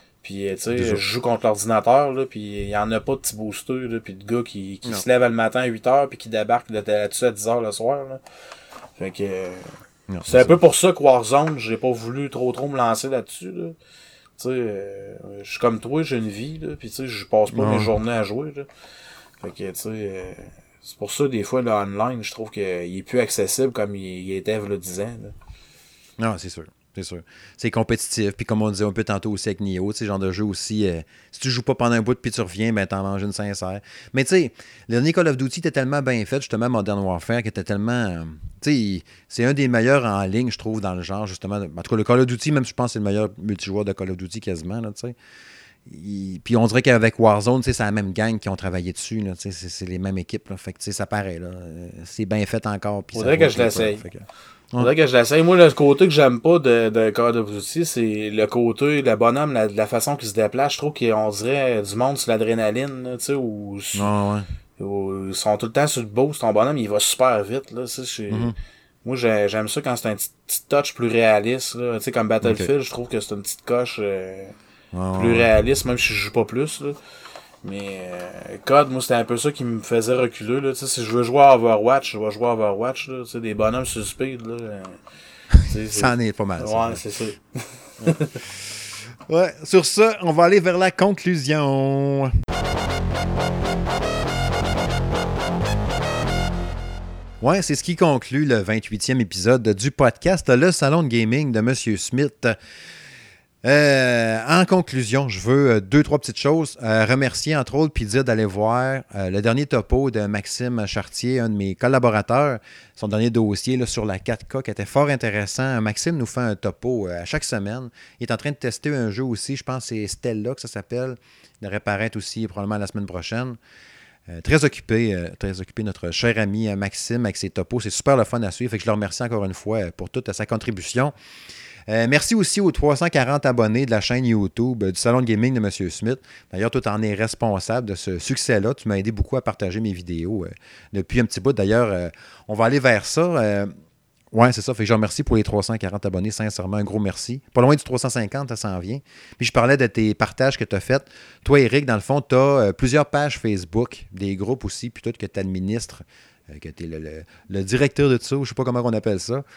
Puis, tu sais, je joue contre l'ordinateur, là, puis il y en a pas de petits boosters, là, puis de gars qui, qui se lèvent le matin à 8h, puis qui débarquent là-dessus à 10h le soir. Là. Fait que... C'est un peu pour ça que Warzone, j'ai pas voulu trop trop me lancer là-dessus. Là. Tu sais, euh, je suis comme toi, j'ai une vie, là, puis tu sais, je passe pas mes journées à jouer. Là. Fait que, tu sais, euh, c'est pour ça, des fois, le online, je trouve qu'il est plus accessible comme il, était le 10 ans. Là. Non, c'est sûr. C'est sûr. C'est compétitif. Puis comme on disait un peu tantôt aussi avec Nioh, ce genre de jeu aussi, euh, si tu joues pas pendant un bout puis tu reviens, ben t'en manges une sincère. Mais tu sais, le dernier Call of Duty était tellement bien fait, justement, Modern Warfare, qui était tellement. Euh, tu sais, c'est un des meilleurs en ligne, je trouve, dans le genre, justement. En tout cas, le Call of Duty, même je pense que c'est le meilleur multijoueur de Call of Duty quasiment, tu sais. Puis on dirait qu'avec Warzone, c'est la même gang qui ont travaillé dessus. C'est les mêmes équipes. Là. Fait que ça paraît. Euh, c'est bien fait encore. Faudrait que je l'essaye. Faudrait que je l'essaye. Moi, le côté que j'aime pas de, de Call of Duty, c'est le côté, le bonhomme, la, la façon qu'il se déplace. Je trouve qu'on dirait du monde sur l'adrénaline, tu sais, ou, ils sont tout le temps sur le boost. Ton bonhomme, il va super vite, là, tu sais. Mm-hmm. Moi, j'aime ça quand c'est un petit, touch plus réaliste, là. Tu sais, comme Battlefield, je trouve que c'est une petite coche euh, plus réaliste, même si je joue pas plus, là. Mais euh, Code, moi, c'était un peu ça qui me faisait reculer. Là. si je veux jouer à Overwatch, je vais jouer à Overwatch. Là. des bonhommes sur speed. Là. ça en est pas mal. Ouais, c'est ça. ouais, sur ça, on va aller vers la conclusion. Ouais, c'est ce qui conclut le 28e épisode du podcast Le Salon de Gaming de Monsieur Smith. Euh, en conclusion, je veux euh, deux, trois petites choses. Euh, remercier entre autres, puis dire d'aller voir le dernier topo de Maxime Chartier, un de mes collaborateurs, son dernier dossier sur la 4K qui était fort intéressant. Maxime nous fait un topo à chaque semaine. Il est en train de tester un jeu aussi, je pense que c'est Stella que ça s'appelle. Il devrait paraître aussi probablement la semaine prochaine. très occupé, très occupé notre cher ami Maxime avec ses topos. C'est super le fun à suivre. Je le remercie encore une fois pour toute sa contribution. Euh, merci aussi aux 340 abonnés de la chaîne YouTube euh, du Salon de Gaming de M. Smith. D'ailleurs, toi, tu en es responsable de ce succès-là. Tu m'as aidé beaucoup à partager mes vidéos euh, depuis un petit bout. D'ailleurs, on va aller vers ça Ouais, c'est ça. Fait que je remercie pour les 340 abonnés. Sincèrement, un gros merci. Pas loin du 350, ça s'en vient. Puis je parlais de tes partages que tu as faits. Toi, Eric, dans le fond, tu as plusieurs pages Facebook, des groupes aussi, puis tout que tu administres, que tu es le, directeur de tout ça, je sais pas comment on appelle ça.